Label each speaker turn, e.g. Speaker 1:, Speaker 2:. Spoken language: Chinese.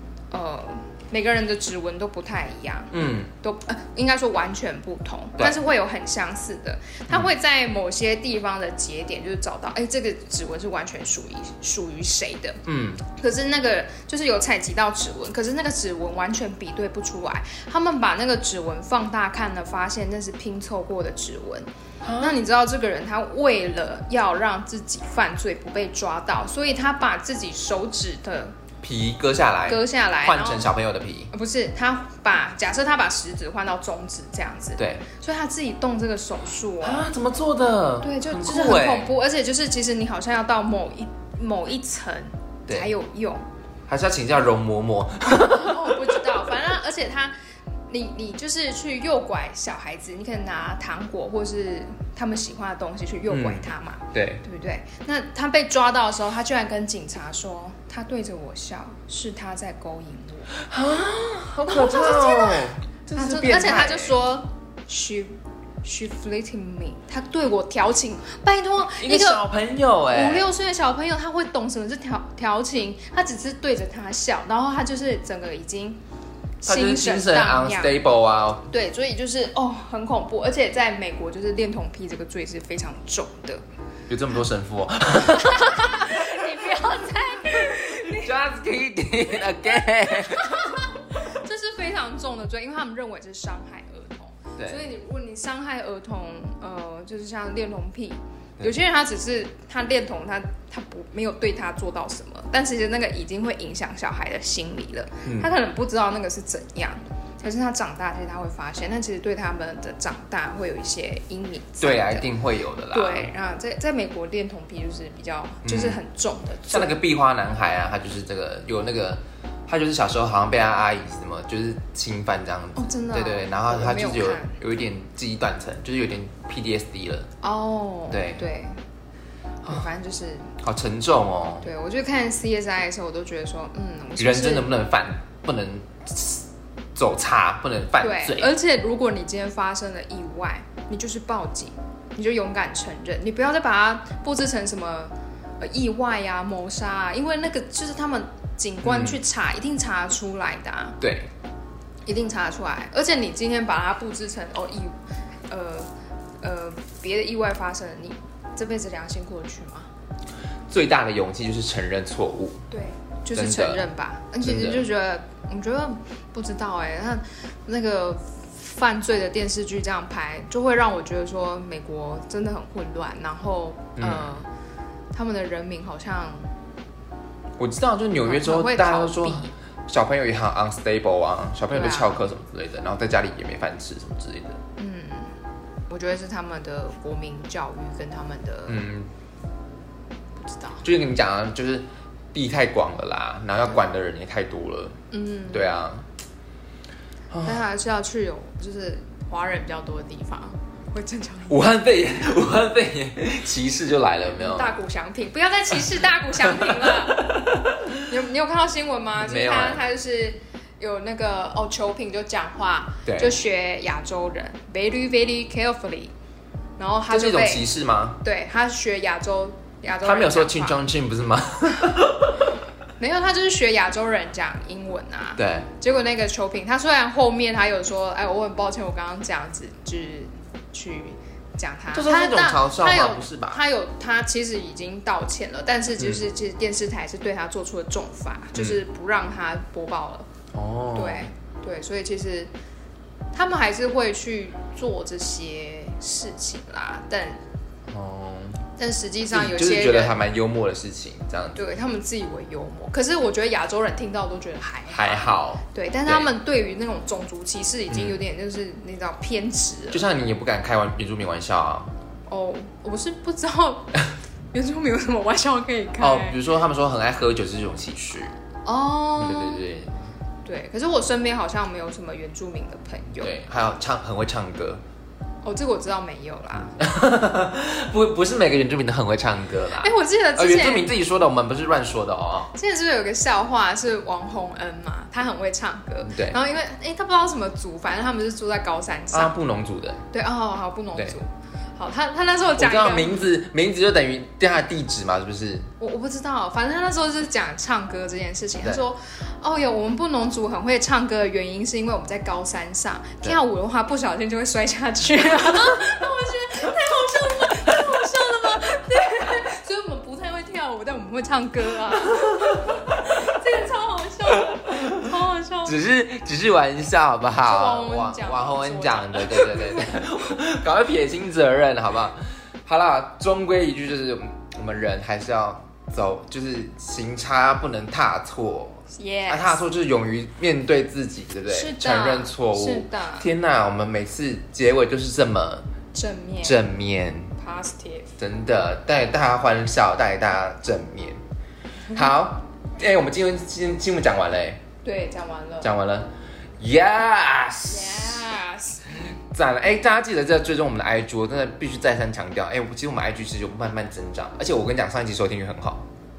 Speaker 1: 呃。每个人的指纹都不太一样，
Speaker 2: 嗯，
Speaker 1: 都、呃、应该说完全不同，
Speaker 2: 对嗯
Speaker 1: 但是会有很相似的。他会在某些地方的节点，就是找到，哎、这个指纹是完全属于属于谁的。
Speaker 2: 嗯，
Speaker 1: 可是那个就是有采集到指纹，可是那个指纹完全比对不出来。他们把那个指纹放大看了，发现那是拼凑过的指纹。
Speaker 2: 啊
Speaker 1: 那你知道这个人他为了要让自己犯罪不被抓到，所以他把自己手指的
Speaker 2: 皮割下来，
Speaker 1: 割下来，
Speaker 2: 换
Speaker 1: 然后
Speaker 2: 成小朋友的皮，
Speaker 1: 呃不是他把假设他把食指换到中指这样子，
Speaker 2: 对
Speaker 1: 所以他自己动这个手术哦。
Speaker 2: 啊，怎么做的？
Speaker 1: 对，就
Speaker 2: 很
Speaker 1: 就
Speaker 2: 酷
Speaker 1: 是很
Speaker 2: 哎
Speaker 1: 恐怖，而且就是其实你好像要到某一某一层
Speaker 2: 对
Speaker 1: 才有用，哦
Speaker 2: 还是要请教容嬷嬷，
Speaker 1: 我不知道，反正而且他，你你就是去诱拐小孩子，你可能拿糖果或是他们喜欢的东西去诱拐他嘛，
Speaker 2: 对，
Speaker 1: 对不对？那他被抓到的时候，他居然跟警察说，他对着我笑，是他在勾引我。
Speaker 2: 好可怕哦！真
Speaker 1: 他
Speaker 2: 是
Speaker 1: 就
Speaker 2: 变态
Speaker 1: 而且他就说，she she flirting me，他对我调情。拜托，
Speaker 2: 一个小朋友哎，
Speaker 1: 五六岁的小朋友，他会懂什么是调调情，他只是对着他笑，然后他就是整个已经
Speaker 2: 他就是精神
Speaker 1: 荡漾。
Speaker 2: unstable 啊，
Speaker 1: 对，所以就是哦，很恐怖，而且在美国就是恋童癖这个罪是非常重 的。
Speaker 2: 有这么多神父、哦。
Speaker 1: 你不要再，
Speaker 2: Just kidding again。
Speaker 1: 这是非常重的罪，因为他们认为这是伤害儿童。所
Speaker 2: 对，
Speaker 1: 以你如果你伤害儿童，呃，就是像恋童癖，
Speaker 2: 对
Speaker 1: 有些人他只是他恋童，他他不没有对他做到什么，但其实那个已经会影响小孩的心理了。
Speaker 2: 嗯
Speaker 1: 他可能不知道那个是怎样，可是他长大其实他会发现，那其实对他们的长大会有一些阴影在的。
Speaker 2: 对啊，一定会有的啦。，嗯
Speaker 1: 对，然后在在美国恋童癖就是比较就是很重的罪。
Speaker 2: 像那个壁花男孩啊，他就是这个有那个，他就是小时候好像被他阿姨什么就是侵犯这样子。
Speaker 1: 哦，真的啊、
Speaker 2: 对对对，然后
Speaker 1: 我
Speaker 2: 他
Speaker 1: 没
Speaker 2: 就
Speaker 1: 有
Speaker 2: 是有
Speaker 1: 看
Speaker 2: 有一点记忆断层，就是有点 PDSD 了，
Speaker 1: 哦，
Speaker 2: 对
Speaker 1: 对，反正就是
Speaker 2: 好沉重哦。
Speaker 1: 对，我就看 CSI 的时候，我都觉得说，嗯，我是不
Speaker 2: 人
Speaker 1: 是
Speaker 2: 真的不能犯，不能走差，不能犯
Speaker 1: 对，
Speaker 2: 罪。
Speaker 1: 而且如果你今天发生了意外，你就是报警，你就勇敢承认，你不要再把它布置成什么呃意外呀、谋杀啊，因为那个就是他们警官
Speaker 2: 嗯
Speaker 1: 去查，一定查得出来的、啊，
Speaker 2: 对，
Speaker 1: 一定查得出来。而且你今天把它布置成哦意，呃呃别的意外发生了，你这辈子良心过得去吗？
Speaker 2: 最大的勇气就是承认错误。
Speaker 1: 对，就是
Speaker 2: 真的
Speaker 1: 承认吧。而且
Speaker 2: 真的
Speaker 1: 就觉得，我觉得不知道哎、那那个犯罪的电视剧这样拍，就会让我觉得说美国真的很混乱，然后
Speaker 2: 嗯
Speaker 1: 呃，他们的人民好像
Speaker 2: 我知道，就是纽约州
Speaker 1: 很会
Speaker 2: 大家
Speaker 1: 逃
Speaker 2: 都说
Speaker 1: 避
Speaker 2: 小朋友也很 unstable 啊，小朋友都
Speaker 1: 对啊
Speaker 2: 翘课什么之类的，然后在家里也没饭吃什么之类的。
Speaker 1: 我觉得是他们的国民教育跟他们的、
Speaker 2: 嗯，
Speaker 1: 不知道，
Speaker 2: 就是跟你讲啊，就是地太广了啦，然后要管的人也太多了。
Speaker 1: 嗯，
Speaker 2: 对啊，
Speaker 1: 但还是要去有就是华人比较多的地方，会正常。
Speaker 2: 武汉肺炎，武汉肺炎歧视就来了，有没有？
Speaker 1: 大谷翔平，不要再歧视大谷翔平了。 你有你有看到新闻吗？就
Speaker 2: 没
Speaker 1: 是
Speaker 2: 有
Speaker 1: 他
Speaker 2: 啊
Speaker 1: 他就是有那个哦，球评就讲话，
Speaker 2: 对
Speaker 1: 就学亚洲人，very very carefully，然后他
Speaker 2: 这是
Speaker 1: 就
Speaker 2: 一种
Speaker 1: 被
Speaker 2: 歧视吗？
Speaker 1: 对他学亚洲亚洲人
Speaker 2: 他没有说
Speaker 1: 讲
Speaker 2: chin
Speaker 1: 话
Speaker 2: chong chin 不是吗？
Speaker 1: 没有，他就是学亚洲人讲英文啊。
Speaker 2: 对，
Speaker 1: 结果那个球评，他虽然后面他有说，哎，我很抱歉，我刚刚这样子就是去讲他，
Speaker 2: 这算是一种
Speaker 1: 他
Speaker 2: 嘲笑吗
Speaker 1: 他有
Speaker 2: 不是吧嗯
Speaker 1: 他有他其实已经道歉了，但是就是其实电视台是对他做出了重罚，就是不让他播报了。
Speaker 2: 哦，
Speaker 1: 对对，所以其实他们还是会去做这些事情啦，但
Speaker 2: 哦，
Speaker 1: 但实际上有
Speaker 2: 就是
Speaker 1: 些
Speaker 2: 觉得还
Speaker 1: 人。
Speaker 2: 蛮幽默的事情，这样子
Speaker 1: 对他们自以为幽默，可是我觉得亚洲人听到都觉得还
Speaker 2: 还好。
Speaker 1: 对，但是他们对于那种种族歧视已经有点就是你知道偏执了。
Speaker 2: 就像你也不敢开玩原住民玩笑啊，
Speaker 1: 哦，我是不知道 原住民有什么玩笑可以开。
Speaker 2: 哦，比如说他们说很爱喝酒是一种歧视，对
Speaker 1: 哦，
Speaker 2: 对对
Speaker 1: 对，可是我身边好像没有什么原住民的朋友。
Speaker 2: 对，还有唱很会唱歌，
Speaker 1: 哦，这个我知道没有啦。
Speaker 2: 嗯不不是每个原住民都很会唱歌啦
Speaker 1: 哎、，我记得
Speaker 2: 呃，
Speaker 1: 之
Speaker 2: 原住
Speaker 1: 前
Speaker 2: 民自己说的，我们不是乱说的哦，
Speaker 1: 之前是不是有个笑话是王洪恩嘛，他很会唱歌。
Speaker 2: 嗯对
Speaker 1: 然后因为哎、他不知道什么族，反正他们是住在高山上。
Speaker 2: 啊阿布农族的，
Speaker 1: 对，哦，好不农
Speaker 2: 对
Speaker 1: 族。好，他他那时候
Speaker 2: 我
Speaker 1: 讲
Speaker 2: 知
Speaker 1: 一个
Speaker 2: 道名字名字就等于对他的地址嘛，是不是？
Speaker 1: 我我不知道，反正他那时候就是讲唱歌这件事情。
Speaker 2: 对
Speaker 1: 他说：“哦哟，我们布农族很会唱歌的原因是因为我们在高山上
Speaker 2: 对
Speaker 1: 跳舞的话，不小心就会摔下去。” 那我觉得太好笑了吧，太好笑了吧？ 对，所以我们不太会跳舞，但我们会唱歌啊。 这个超好笑的，超好笑。
Speaker 2: 只是只是玩笑，好不好？
Speaker 1: 是王宏恩讲的
Speaker 2: 王宏恩讲的，对对对对， 赶快撇清责任，好不好？好啦，终归一句就是，我们人还是要走，就是行差不能踏错。
Speaker 1: 耶、
Speaker 2: 那、踏错就是勇于面对自己，对不对？
Speaker 1: 是的，
Speaker 2: 承认错
Speaker 1: 是
Speaker 2: 误。
Speaker 1: 的，
Speaker 2: 天哪，我们每次结尾就是这么
Speaker 1: 正面
Speaker 2: 正面，
Speaker 1: positive。
Speaker 2: 真的带大家欢笑，带大家正 面。好，哎、我们今天新新闻讲完了、哎
Speaker 1: 对，讲完了。
Speaker 2: 讲完了，Yes。
Speaker 1: Yes，
Speaker 2: 赞了！哎、大家记得再追踪我们的 IG，我真的必须再三强调，哎、我其实我们 IG 是有慢慢增长，而且我跟你讲，上一集收听率很好